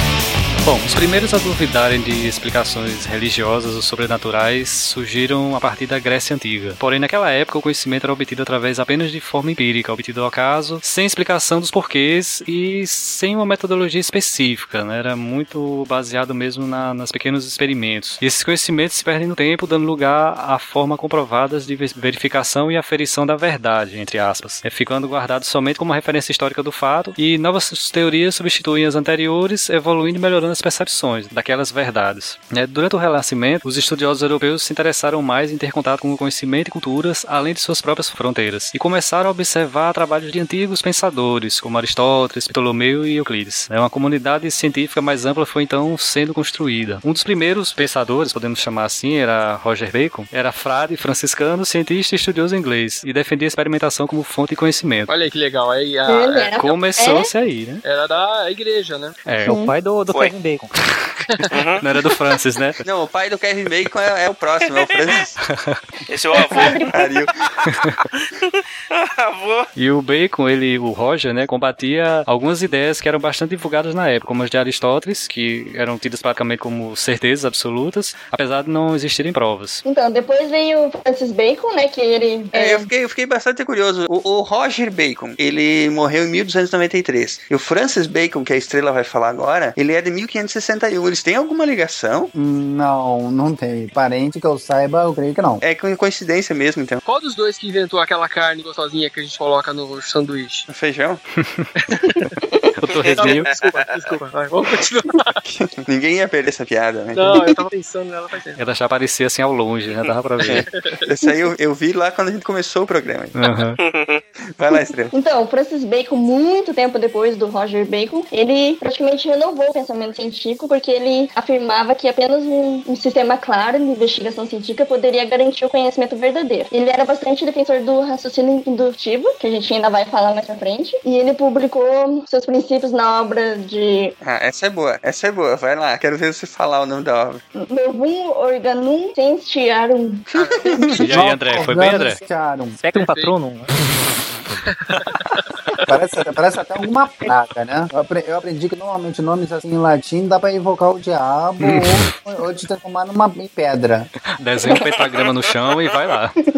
Bom, os primeiros a duvidarem de explicações religiosas ou sobrenaturais surgiram a partir da Grécia Antiga. Porém, naquela época, o conhecimento era obtido através apenas de forma empírica, obtido ao acaso, sem explicação dos porquês e sem uma metodologia específica, né? Era muito baseado mesmo na, nas pequenos experimentos. E esses conhecimentos se perdem no tempo, dando lugar a forma comprovadas de ve- verificação e aferição da verdade, entre aspas, é, ficando guardado somente como referência histórica do fato, e novas teorias substituem as anteriores, evoluindo e melhorando daquelas percepções, daquelas verdades. Né? Durante o Renascimento, os estudiosos europeus se interessaram mais em ter contato com o conhecimento e culturas além de suas próprias fronteiras e começaram a observar trabalhos de antigos pensadores como Aristóteles, Ptolomeu e Euclides. Né? Uma comunidade científica mais ampla foi então sendo construída. Um dos primeiros pensadores, podemos chamar assim, era Roger Bacon. Era frade franciscano, cientista e estudioso inglês e defendia a experimentação como fonte de conhecimento. Olha aí que legal. Aí, a, Ele é, era- Começou-se aí, né? era da igreja, né? É, É o pai do, do Foi. Bacon. não era do Francis, né? Não, o pai do Kevin Bacon é, é o próximo, é o Francis. Esse é o avô. Pariu. avô. E o Bacon, ele, o Roger, né, combatia algumas ideias que eram bastante divulgadas na época, como as de Aristóteles, que eram tidas praticamente como certezas absolutas, apesar de não existirem provas. Então, depois veio o Francis Bacon, né? Que ele. É, é, eu, fiquei, eu fiquei bastante curioso. O, o Roger Bacon, ele morreu em 1293. E o Francis Bacon, que a estrela vai falar agora, ele é de 1561. Eles têm alguma ligação? Não, não tem. Parente que eu saiba, eu creio que não. É co- coincidência mesmo, então. Qual dos dois que inventou aquela carne gostosinha que a gente coloca no sanduíche? O feijão? O torresminho. Desculpa, desculpa. Vai, vamos continuar. Ninguém ia perder essa piada, né? Não, eu tava pensando nela faz tempo. Ela já aparecia assim ao longe, né? Dava pra ver. Esse aí eu, eu vi lá quando a gente começou o programa. Aham. Vai lá, estrela. Então, o Francis Bacon, muito tempo depois do Roger Bacon, ele praticamente renovou o pensamento científico porque ele afirmava que apenas um, um sistema claro de investigação científica poderia garantir o conhecimento verdadeiro. Ele era bastante defensor do raciocínio indutivo, que a gente ainda vai falar mais pra frente, e ele publicou seus princípios na obra de Ah, essa é boa. Essa é boa. Vai lá. Quero ver você falar o nome da obra. Novum Organum Scientiarum. E aí, André? Foi bem, André? Acharam. Spectrum Patronum. Parece, parece até alguma praga, né? Eu apre- eu aprendi que normalmente nomes assim em latim dá pra invocar o diabo ou, ou te transformar numa em pedra. Desenha um pentagrama no chão e vai lá.